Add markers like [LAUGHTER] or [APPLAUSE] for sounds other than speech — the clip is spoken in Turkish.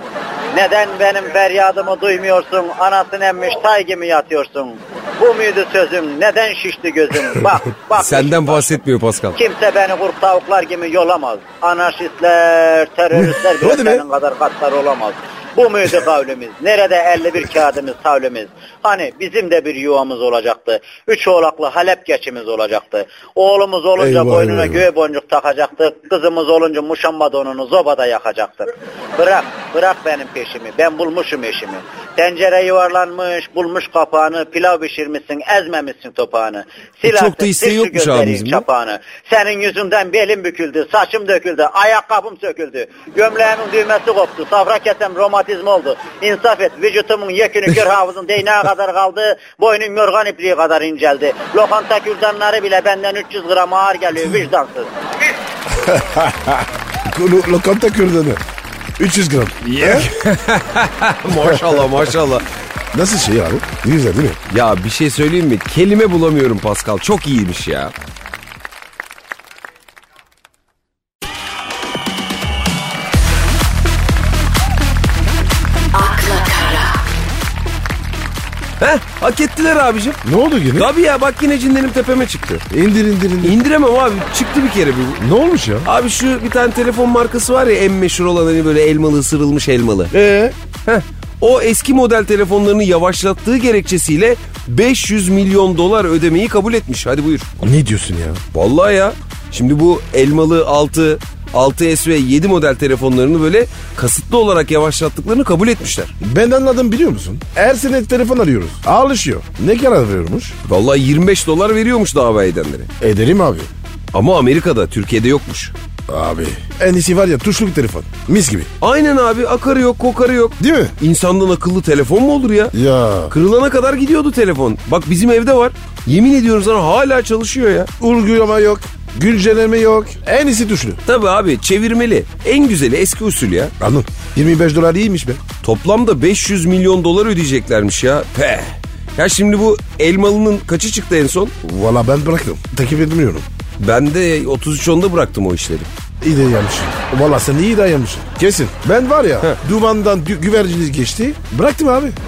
Neden benim feryadımı duymuyorsun, anasını emmiş tay gibi yatıyorsun? Bu muydu sözüm, neden şişti gözüm? Bak, bak. Senden bahsetmiyor Pascal. Kimse beni kurt tavuklar gibi yolamaz. Anarşistler, teröristler bile Hadi be. senin kadar katlar olamaz. Bu muydu kavlimiz? Nerede 51 kağıdımız, tavlimiz? Hani bizim de bir yuvamız olacaktı. Üç oğlaklı Halep geçimiz olacaktı. Oğlumuz olunca Eyvah, boynuna eyvah. göğe boncuk takacaktık. Kızımız olunca muşamba donunu zobada yakacaktık. Bırak, bırak benim peşimi. Ben bulmuşum eşimi. Tencere yuvarlanmış, bulmuş kapağını, pilav pişirmişsin, ezmemişsin topağını. Silah E, çok da isteği yokmuş abimizin, değil mi? kapağını. Senin yüzünden belim büküldü, saçım döküldü, ayakkabım söküldü. Gömleğimin düğmesi koptu, safra kesem romatizm oldu. İnsaf et, vücutumun [LAUGHS] yekünü kör havuzun değneğe kadar kaldı, boynum yorgan ipliği kadar inceldi. Lokanta kürdanları bile benden 300 gram [LAUGHS] ağır geliyor, vicdansız. Lo- lokanta kürdanı. 300 gram. [LAUGHS] maşallah maşallah. Nasıl şey abi? Güzel değil mi? Ya bir şey söyleyeyim mi? Kelime bulamıyorum Pascal. Çok iyiymiş ya. Heh hak ettiler abicim. Ne oldu yine? Tabii ya bak yine cinlerim tepeme çıktı. İndir indir indir. İndiremem abi çıktı bir kere bu. Ne olmuş ya? Abi şu bir tane telefon markası var ya en meşhur olan hani böyle elmalı ısırılmış elmalı. Ee? Heh, o eski model telefonlarını yavaşlattığı gerekçesiyle 500 milyon dolar ödemeyi kabul etmiş. Hadi buyur. Ne diyorsun ya? Vallahi ya. Şimdi bu elmalı 6, 6S ve 7 model telefonlarını böyle kasıtlı olarak yavaşlattıklarını kabul etmişler. Ben anladım biliyor musun? Her sene telefon arıyoruz. Ağırlaşıyor. Ne karar veriyormuş? Vallahi 25 dolar veriyormuş dava edenlere. Ederim abi. Ama Amerika'da, Türkiye'de yokmuş. Abi. En iyisi var ya tuşlu bir telefon. Mis gibi. Aynen abi akarı yok, kokarı yok. Değil mi? İnsandan akıllı telefon mu olur ya? Ya. Kırılana kadar gidiyordu telefon. Bak bizim evde var. Yemin ediyorum sana hala çalışıyor ya. Urgulama yok. Güncelleme yok. En iyisi tuşlu. Tabii abi çevirmeli. En güzeli eski usul ya. Anladım. 25 dolar iyiymiş be. Toplamda 500 milyon dolar ödeyeceklermiş ya. Peh. Ya şimdi bu elmalının kaçı çıktı en son? Valla ben bıraktım. Takip etmiyorum. Ben de 33.10'da bıraktım o işleri. İyi de yanmışsın. Valla sen iyi de yanmışsın. Kesin. Ben var ya Heh. dumandan gü- güverciniz geçti. Bıraktım abi.